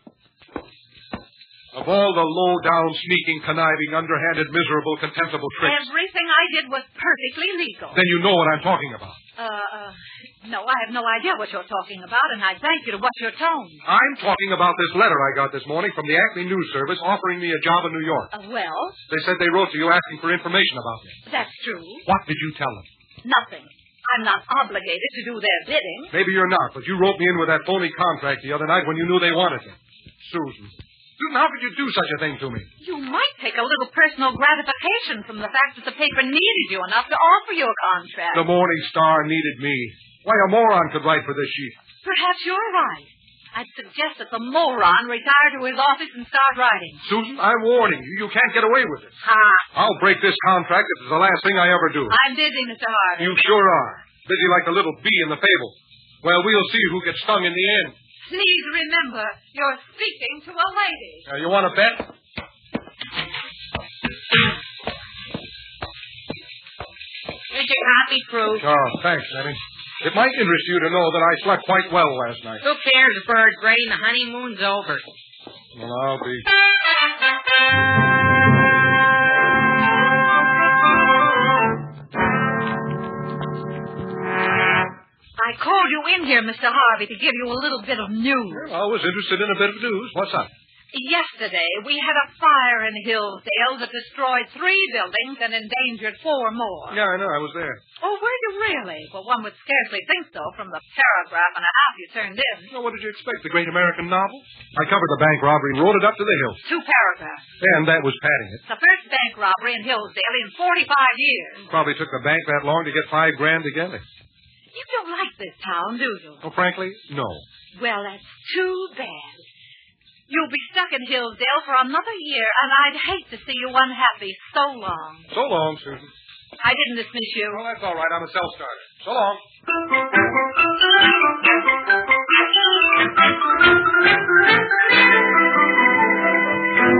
Of all the low-down, sneaking, conniving, underhanded, miserable, contemptible tricks, Everything I did was perfectly legal. then you know what I'm talking about. Uh, uh, no, I have no idea what you're talking about, and I thank you to watch your tone. I'm talking about this letter I got this morning from the Acme News Service offering me a job in New York. Uh, well, They said they wrote to you asking for information about me. that's true. What did you tell them? Nothing. I'm not obligated to do their bidding. Maybe you're not, but you wrote me in with that phony contract the other night when you knew they wanted me. Susan. Susan, how could you do such a thing to me? You might take a little personal gratification from the fact that the paper needed you enough to offer you a contract. The Morning Star needed me. Why, a moron could write for this sheet. Perhaps you're right. I'd suggest that the moron retire to his office and start writing. Susan, I'm warning you, you can't get away with it. Ha! I'll break this contract if it's the last thing I ever do. I'm busy, Mr. Harvey. You sure are. Busy like the little bee in the fable. Well, we'll see who gets stung in the end. Please remember, you're speaking to a lady. Now, Uh, you want to bet? Here's your copy, proof. Oh, thanks, Sammy. It might interest you to know that I slept quite well last night. Who cares, Bird Brady? The honeymoon's over. Well, I'll be. I called you in here, Mr. Harvey, to give you a little bit of news. Well, I was interested in a bit of news. What's up? Yesterday, we had a fire in Hillsdale that destroyed three buildings and endangered four more. Yeah, I know. I was there. Oh, were you really? Well, one would scarcely think so from the paragraph and a half you turned in. Now, what did you expect? The great American novel? I covered the bank robbery and rode it up to the hills. Two paragraphs. And that was padding it. It's the first bank robbery in Hillsdale in 45 years. Probably took the bank that long to get five grand together. You don't like this town, do you? Well, frankly, no. Well, that's too bad. You'll be stuck in Hillsdale for another year, and I'd hate to see you unhappy so long. So long, Susan. I didn't dismiss you. Well, that's all right. I'm a self starter. So long.